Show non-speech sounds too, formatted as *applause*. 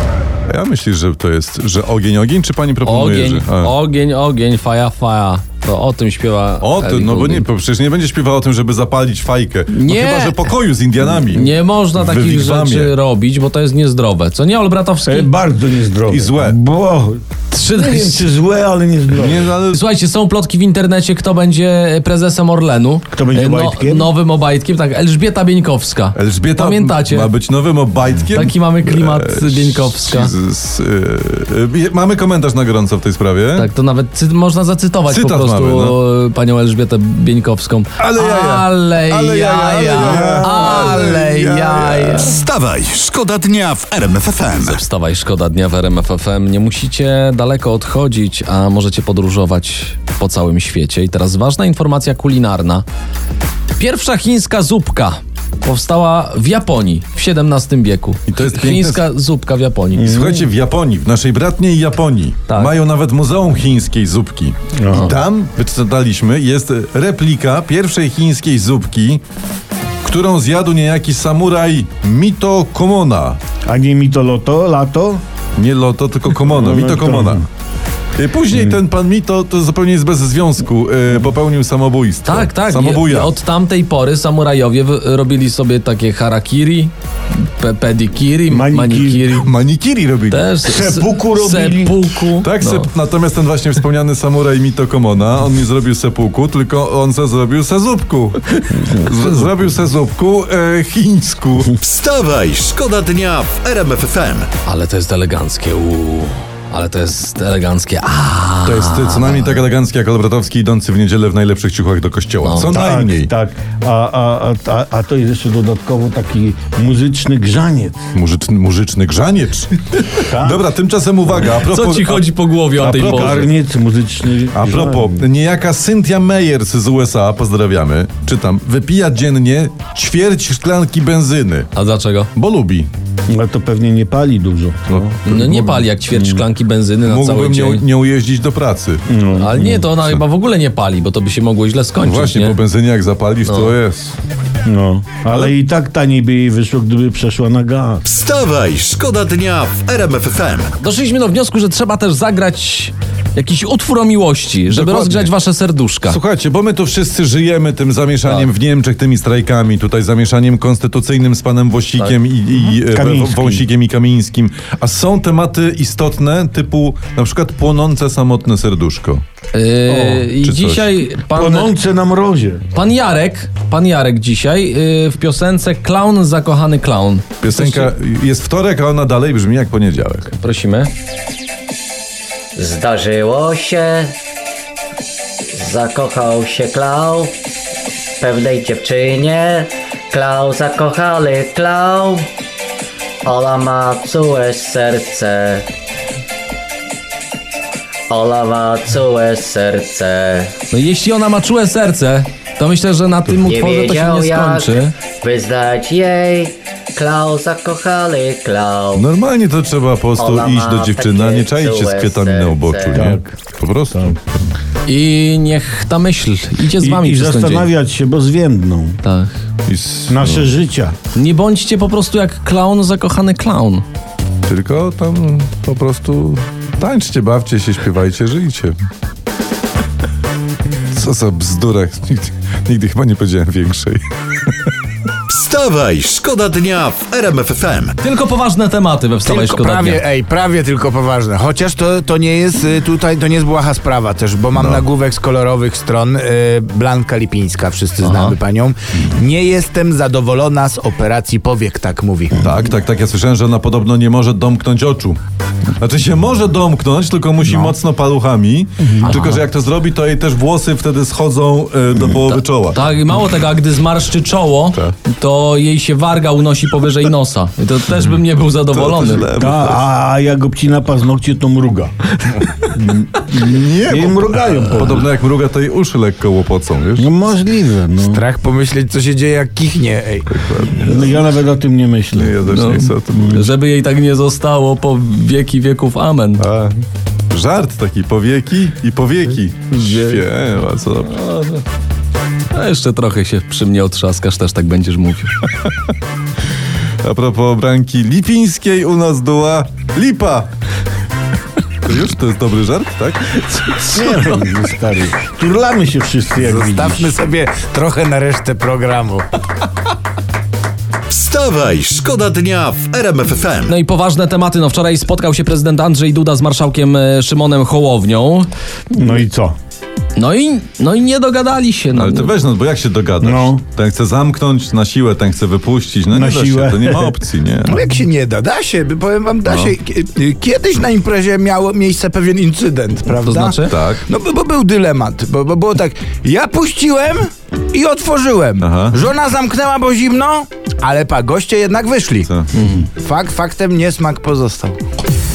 Ja myślę, że to jest, że ogień, ogień, czy pani proponuje, Ogień, że... A. ogień, ogień, faja, faja. To o tym śpiewa. O, to, Ellie no bo nie, Goulding. bo przecież nie będzie śpiewała o tym, żeby zapalić fajkę. No Nie. chyba, że pokoju z Indianami. Nie można W takich wigwamie. rzeczy robić, bo to jest niezdrowe. Co nie, Olbratowski? E, bardzo niezdrowe. I złe. Bo, *laughs* nie wiem 13. czy złe, ale niezdrowe. Nie, no ale Słuchajcie, są plotki w internecie, kto będzie prezesem Orlenu. Kto będzie E, Obajtkiem? Nowym Obajtkiem, tak. Elżbieta Bieńkowska. Elżbieta Pamiętacie? ma być nowym obajtkiem? Taki mamy klimat E, Bieńkowska. Jesus, e, e, mamy komentarz na gorąco w tej sprawie. Tak, to nawet cy- można zacytować Cytat po prostu mamy, no. e, panią Elżbietę Bieńkowską. Ale jaja. Ale Ale jaja, jaja. ale jaja. Ale Ale jaja. jaja. Wstawaj, szkoda dnia w RMFFM. Wstawaj, szkoda dnia w RMF FM. Nie musicie daleko odchodzić, a możecie podróżować po całym świecie. I teraz ważna informacja kulinarna. Pierwsza chińska zupka powstała w Japonii w XVII wieku. I to jest Chi- piękne- chińska zupka w Japonii. I słuchajcie, w Japonii, w naszej bratniej Japonii, Tak. mają nawet Muzeum Chińskiej Zupki. I tam, wyczytaliśmy, jest replika pierwszej chińskiej zupki, którą zjadł niejaki samuraj Mito Komona. A nie mi to loto, lato? Nie Loto, tylko Komona, No, Mito no, Komona. Y, Mm. Później ten pan Mito, to zupełnie jest bez związku, y, popełnił samobójstwo. Tak, tak. I- i Samobuja. Od tamtej pory samurajowie wy- robili sobie takie harakiri, pe- pedikiri, Manikiri. manikiri. Manikiri robili. Też Seppuku robili. Sepuku. No, Tak, sep- natomiast ten właśnie wspomniany samuraj Mito Komona, on nie zrobił sepuku, tylko on se zrobił sezupku. Z- zrobił sezupku e, chińsku. Wstawaj, szkoda dnia w RMFFM. Ale to jest eleganckie. Uuu. Ale to jest eleganckie. A. To jest e, co najmniej tak elegancki jak Olbratowski idący w niedzielę w najlepszych ciuchach do kościoła. No, co Tak, najmniej. tak. A, a, a, a, a to jest jeszcze dodatkowo taki muzyczny grzaniec. Murzyczny, murzyczny grzaniecz. Tak. Dobra, tymczasem uwaga. A propos, *laughs* Co ci chodzi po głowie o tej propos- porze? Garniec muzyczny. A propos, grzaniec. niejaka Cynthia Meyers z USA, pozdrawiamy, czytam, wypija dziennie ćwierć szklanki benzyny, A dlaczego? bo lubi. Ale to pewnie nie pali dużo. No. No nie pali jak ćwierć szklanki benzyny na cały Mm. Mógłbym nie, dzień. Mhm. nie ujeździć do pracy. Ale nie, to ona chyba w ogóle nie pali, bo to by się mogło źle skończyć, Właśnie, nie? po benzynie jak zapalisz, to jest. No. Ale i tak taniej by jej wyszło, gdyby przeszła na gaz. Wstawaj, szkoda dnia w RMFFM. Doszliśmy do wniosku, że trzeba też zagrać jakiś utwór o miłości, żeby Dokładnie. rozgrzać wasze serduszka. Słuchajcie, bo my tu wszyscy żyjemy tym zamieszaniem Tak. w Niemczech, tymi strajkami, tutaj zamieszaniem konstytucyjnym z panem Wosikiem Tak. i, i e, Kamińskim. Wą- Wąsikiem i Kamińskim. A są tematy istotne, typu na przykład płonące samotne serduszko. Yy, I czy coś. dzisiaj pan, Płonące na mrozie. pan Jarek, pan Jarek dzisiaj yy, w piosence Clown zakochany clown. Piosenka jest wtorek, a ona dalej brzmi jak poniedziałek. Prosimy. Zdarzyło się, zakochał się Klau w pewnej dziewczynie. Klau zakochany Klau, Ola ma całe serce. Ola ma całe serce. No, jeśli ona ma czułe serce, to myślę, że na tym Nie utworze to się wiedział nie jak skończy. wyznać jej. Klau zakochany Klau. Normalnie to trzeba po prostu Ona iść do ma dziewczyny, a takie nie czaić się z czułe kwiatami na uboczu, serce. nie? Po prostu. I niech ta myśl idzie z wami I, i przez ten dzień. zastanawiać się, bo zwiędną. Tak. I s- Nasze życia. Nie bądźcie po prostu jak klaun zakochany klaun. Tylko tam po prostu tańczcie, bawcie się, śpiewajcie, żyjcie. Co za bzdura. Nigdy, nigdy chyba nie powiedziałem większej. Wstawaj, szkoda dnia w RMFFM. Tylko poważne tematy we wstawaj Tylko szkoda prawie, dnia. ej, prawie tylko poważne. Chociaż to, to nie jest y, tutaj, to nie jest błaha sprawa też, bo mam No. nagłówek z kolorowych stron. y, Blanka Lipińska, wszyscy znamy panią. Nie jestem zadowolona z operacji powiek, tak mówi. Tak, tak, tak. Ja słyszałem, że ona podobno nie może domknąć oczu. Znaczy się może domknąć, tylko musi mocno paluchami. Tylko, że jak to zrobi, to jej też włosy wtedy schodzą e, do połowy czoła. Tak, i mało tego, a gdy zmarszczy czoło, to jej się warga unosi powyżej nosa. I to też bym nie był zadowolony. źle. Ta, a jak obcina paznokcie, to mruga. Nie, I mrugają. bo- podobno jak mruga, to jej uszy lekko łopocą, wiesz? No możliwe, no. Strach pomyśleć, co się dzieje, jak kichnie, ej. no. Ja nawet o tym nie myślę. Ja też nie chcę o tym mówić. Żeby jej tak nie zostało po wieki wieków amen. A, żart taki, powieki i powieki. Świema, co dobrze. A jeszcze trochę się przy mnie otrzaskasz, też tak będziesz mówił. A propos branki lipińskiej, u nas była lipa. To już to jest dobry żart, tak? Nie, no, stary. Turlamy się wszyscy, jak widzisz. Dawmy sobie trochę na resztę programu. Wstawaj, szkoda dnia w RMF FM. No i poważne tematy. No wczoraj spotkał się prezydent Andrzej Duda z marszałkiem e, Szymonem Hołownią. No i co? No i, no i nie dogadali się. No. Ale to weź, no bo jak się dogadasz? No. Ten chce zamknąć na siłę, ten chce wypuścić. No Na nie da siłę. się, to nie ma opcji, nie. *laughs* No jak się nie da? Da się, by- powiem wam, da się. Kie- Kiedyś na imprezie miało miejsce pewien incydent, prawda? znaczy? Tak. No bo, bo był dylemat, bo, bo było tak, ja puściłem i otworzyłem. Aha. Żona zamknęła, bo zimno, ale pa, goście jednak wyszli. Co? Fakt faktem, niesmak pozostał.